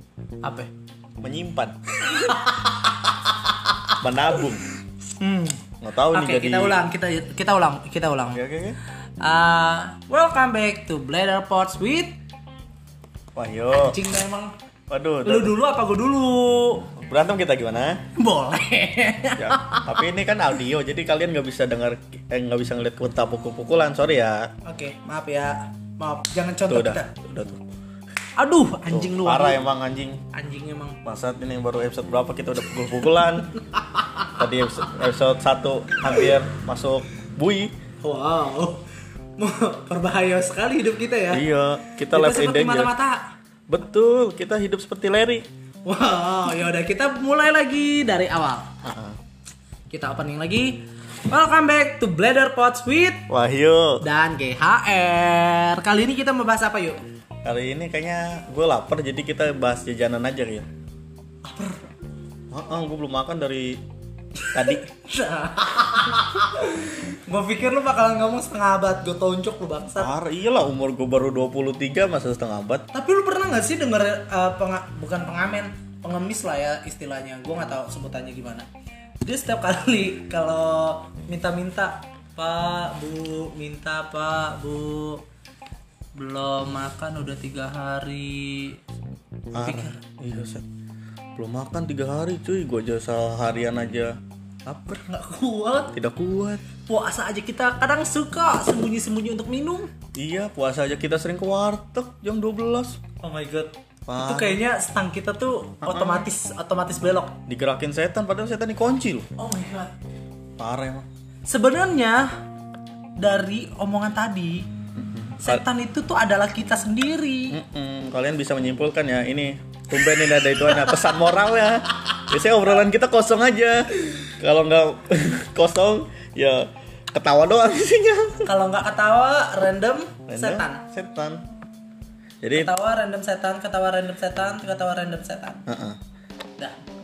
Apa ya? menyimpan. Menabung. Hmm. Nggak tahu Oke nih jadi. kita ulang kita kita ulang kita ulang Oke, oke, oke. Ah, Welcome back to Bladder Pots with Wah, yo. Anjing lu emang Waduh. Lu udah- dulu apa gue dulu? Berantem kita gimana? Boleh Ya, tapi ini kan audio, jadi kalian nggak bisa dengar, eh, nggak bisa ngeliat kita pukul-pukulan, sorry ya. Oke maaf ya Maaf jangan Tuh contoh udah, kita udah tuh. Aduh anjing lu Parah aduh. emang anjing. Anjing emang Masa ini baru episode berapa kita udah pukul-pukulan Tadi episode, episode 1 hampir masuk bui Wow Berbahaya sekali hidup kita ya Iya, kita live in seperti danger mata-mata Betul, kita hidup seperti Larry Wow, ya udah kita mulai lagi dari awal. Kita opening lagi. Welcome back to Bladder Pots with Wahyu dan GHR. Kali ini kita membahas apa yuk? Kali ini kayaknya gue lapar jadi kita bahas jajanan aja ya Lapar? gue belum makan dari tadi Gue pikir lu bakalan ngomong setengah abad, gue tonjok lu bangsa. Parah, iyalah umur gue baru 23 masa setengah abad Tapi lu pernah nggak sih denger eh, penga- bukan pengamen, pengemis lah ya istilahnya. Gue nggak tahu sebutannya gimana. Dia setiap kali kalau minta-minta, Pak, Bu, minta Pak, Bu, belum makan udah tiga hari. Parah, iya Seth. Belum makan tiga hari cuy, gue aja seharian aja Lapar Nggak kuat. Tidak kuat Puasa aja kita kadang suka sembunyi-sembunyi untuk minum. Iya, puasa aja kita sering ke warteg jam 12. Oh my god. Itu Parah. kayaknya stang kita tuh otomatis otomatis belok. Digerakin setan, padahal setan dikunci loh. Oh my god. Parah emang. Sebenarnya dari omongan tadi Mhm. setan itu tuh adalah kita sendiri. Mm-mm, kalian bisa menyimpulkan ya, ini tumben ini ada ituannya, pesan moral ya. Biasanya obrolan kita kosong aja. Kalau nggak kosong, ya ketawa doang isinya. Kalau nggak ketawa random, Random, setan. Setan. Jadi, Ketawa random setan, ketawa random setan, ketawa random setan. uh-uh. Dah.